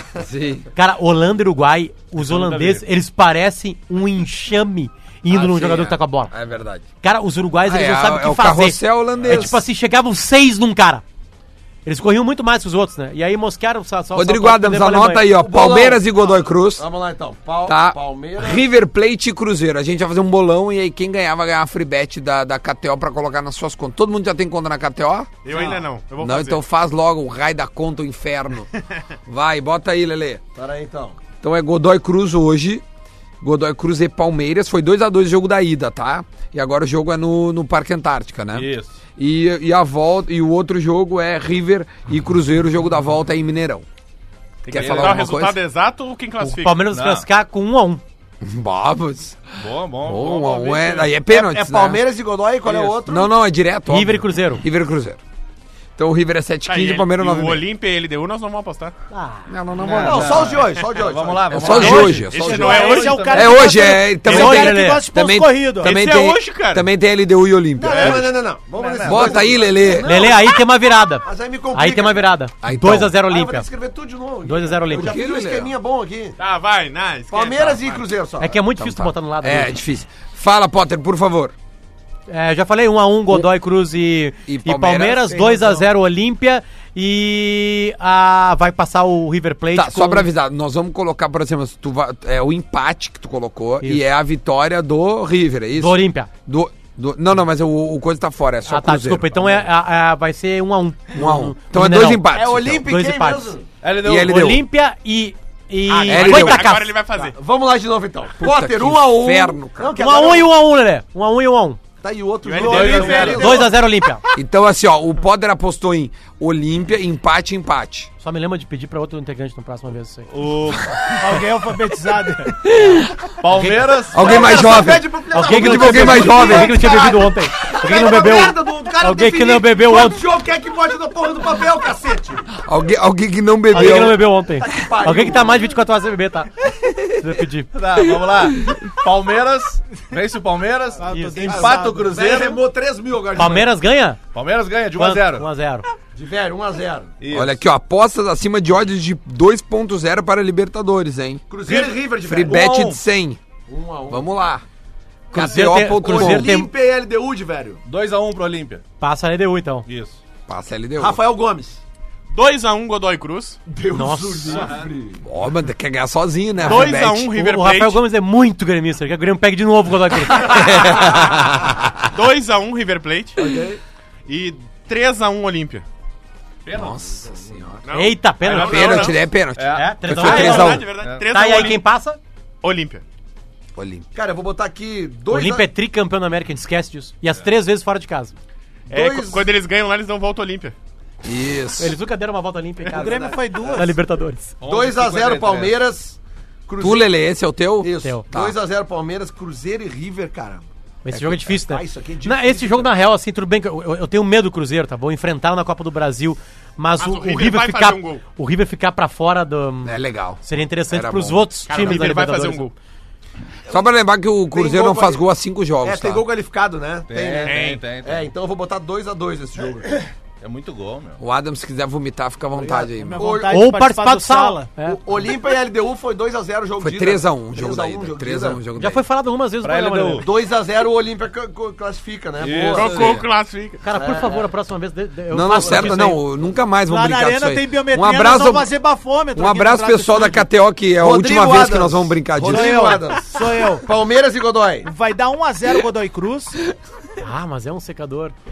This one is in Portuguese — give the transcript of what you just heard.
Sim. Cara, Holanda e Uruguai, os holandeses, eles parecem um enxame indo Ah, num sim, jogador é. que tá com a bola. É verdade. Cara, os uruguais, Ah, eles é, não sabem é o o que fazer. carrossel holandês. É tipo assim, chegavam seis num cara. Eles corriam muito mais que os outros, né? E aí mosquearam só... só Rodrigo só- Adams, pra Alemanha. anota aí, ó. O bolão. Palmeiras e Godoy Cruz. Vamos lá então. Pau, Tá. Palmeiras. River Plate e Cruzeiro. A gente vai fazer um bolão e aí quem ganhar vai ganhar a free bet da, da KTO pra colocar nas suas contas. Todo mundo já tem conta na KTO? Eu ainda não. Eu vou Não, fazer. então faz logo o raio da conta, o inferno. Vai, bota aí, Lele. Pera aí então. Então é Godoy Cruz hoje. Godoy Cruz e Palmeiras. Foi 2 a 2 o jogo da ida, tá? E agora o jogo é no, no Parque Antártica, né? Isso. E, e a volta e o outro jogo é River e Cruzeiro. O jogo da volta é em Mineirão. Tem Quer que falar dar o alguma resultado coisa? exato ou quem O classifica? Palmeiras vai Não. classificar com um a um. Babos. Bom, bom, Bom, bom. um, é, palpite. aí é pênalti. É, é Palmeiras e Godoy, qual é o outro? Não, não, é direto. óbvio. River e Cruzeiro. River e Cruzeiro. Então o River é Tá, e 7,15 e o ele- Palmeiras e O 9,5. Olímpia e LDU nós não vamos apostar. Não, não, não, É, Não, não. só os de hoje, só os de hoje. Vamos lá, vamos só lá. de hoje, é só Esse hoje. não é hoje. Esse é o cara É que hoje, gosta- é. Também Esse é o tem. cara que gosta de pontos também corridos. também Esse é tem, hoje, cara. Também tem LDU e Olímpia. Não, não, não, não, não. Vamos nesse- Bota aí, Lelê. Lele, tá- aí tem uma virada. Mas aí me complica. Aí tem uma virada. Ah, então. 2x0 Ah, eu vou ter Olímpia. que escrever tudo de novo. 2x0 Eu Olímpia. já fiz um Lelê? esqueminha bom aqui. Tá, vai, nice. esquece, Palmeiras vai, e vai. Cruzeiro só. É que é muito difícil tá. tu botar no lado. É, né? é difícil. Fala, Potter, por favor. É, já falei 1x1 Godoy Cruz e, E e Palmeiras, Palmeiras, tem 2x0 Olímpia e a, vai passar o River Plate. Tá, só com- pra avisar, nós vamos colocar, por exemplo, tu va- é o empate que tu colocou Isso. e é a vitória do River, é isso? do Olímpia. Do- do- não, não, mas o, o coisa tá fora, é só Ah, tá, Cruzeiro. desculpa. Então é, a- a- vai ser 1x1. Um a um. Então é dois empates. É então. Olímpico dois quem empates. é, mesmo? E LDU. ele- deu. Olímpia e. e Ah, ele Vai deu. pra cá. Agora ele vai fazer. Vamos lá de novo então. Puta Potter, que 1 a 1 inferno, cara. Não, que 1x1 agora- e 1x1, Lelé. 1x1 e 1x1. Tá aí o outro E o jogo. LDU, Dois a velho. zero. 2x0 Olímpia. Então, assim, ó, o Potter apostou em Olímpia, empate, empate. Só me lembra de pedir pra outro integrante na próxima vez isso aí. O Alguém alfabetizado. Palmeiras. Alguém mais Só jovem. pede pro filho da Alguém que Vamos não de tinha alguém bebido, mais jovem. Alguém que não tinha bebido ontem. Alguém que não bebeu. Merda do- do cara Alguém que definir não bebeu quanto ontem. jogo quer que bote na porra do papel, cacete? Alguém, alguém que não Alguém que não bebeu. bebeu ontem. que pariu. Alguém que tá mais de 24 horas sem beber, tá? Precisa pedir. Tá, vamos lá. Palmeiras. Vence o Palmeiras. Isso. Empata o Cruzeiro. remou 3 mil agora. de Palmeiras ganha? Palmeiras ganha Um de 1 a 0. 1x0. novo. De velho, 1 a 0. Olha aqui, ó, apostas acima de odds de 2.0 para Libertadores, hein? Cruzeiro e River de Free velho. bet um a um. de 100. 1 a 1. Vamos lá. Cruzeiro tem- Cruzeiro KTO.com. tem- Olímpia e LDU de velho. 2 a 1 pro Olímpia. Passa a LDU então. Isso. Passa LDU. Rafael Gomes. 2x1 Godoy Cruz. Deus Nossa. Ó, mas quer ganhar sozinho, né? 2x1 O, River Ah, o Rafael Plate. Gomes é muito gremista. Ele quer que o Grêmio pegue de novo o Godoy Cruz. 2x1 River Plate. E 3x1 Olímpia. Nossa senhora. Não. Eita, pênalti. Não, não, Pênalti, não. né? Pênalti. É, Mas 3 foi 3 a 1 a um. Verdade, 1. verdade. Tá, e aí Olímpia. quem passa? Olímpia. Olímpia. Cara, eu vou botar aqui O dois. Olímpia é tricampeão da América, a gente esquece disso. E as três vezes fora de casa. É, Dois- qu- Quando eles ganham lá, eles dão volta Olímpia. Isso. Eles nunca deram uma volta limpa em casa. O Grêmio foi duas. Na Libertadores. é 2x0 Palmeiras. Tu, Lele, esse é o teu? Isso. Teu. Tá. 2x0 Palmeiras, Cruzeiro e River, caramba. Esse jogo é difícil, né? Ah, isso aqui é Na- esse jogo, na real, assim, tudo bem que eu, eu- eu tenho medo do Cruzeiro, tá? Vou enfrentar na Copa do Brasil, mas, o, o River, vai ficar, fazer um gol. o River ficar pra fora do... É legal. Seria interessante Era pros bom. outros Cara, o times da River vai fazer um Libertadores. gol. Só pra lembrar que o Cruzeiro gol não faz quali- gol há 5 jogos, É, tem tá? gol qualificado, né? Tem, né? tem, tem. tem. É, então eu vou botar 2x2 esse jogo. É muito gol, meu. O Adam, se quiser vomitar, fica à vontade aí. Minha mano. vontade Ou de participar do sala. É. O Olímpia e LDU foi 2x0 o jogo Foi de 3x1 o jogo né? da 3x1 ida. jogo de 3x1 ida. o jogo da Já ida. foi falado algumas vezes Pra no LDU. né? 2x0 o Olímpia c- c- classifica, né? Isso. Boa. Trocou, classifica. Cara, por favor, a próxima vez... de- de- eu Não, não, faço certo, isso aí. não. Nunca mais vamos Lá na brincar disso arena tem aí. biometria, Um nós abraço, vamos fazer bafômetro. um aqui no abraço Brasil. pessoal da KTO, que é a Rodrigo última vez que Adams. nós vamos brincar disso. Sou Rodrigo eu, Adams. sou eu. Palmeiras e Godoy. Vai dar 1x0 Godoy Cruz. Ah, mas é um secador.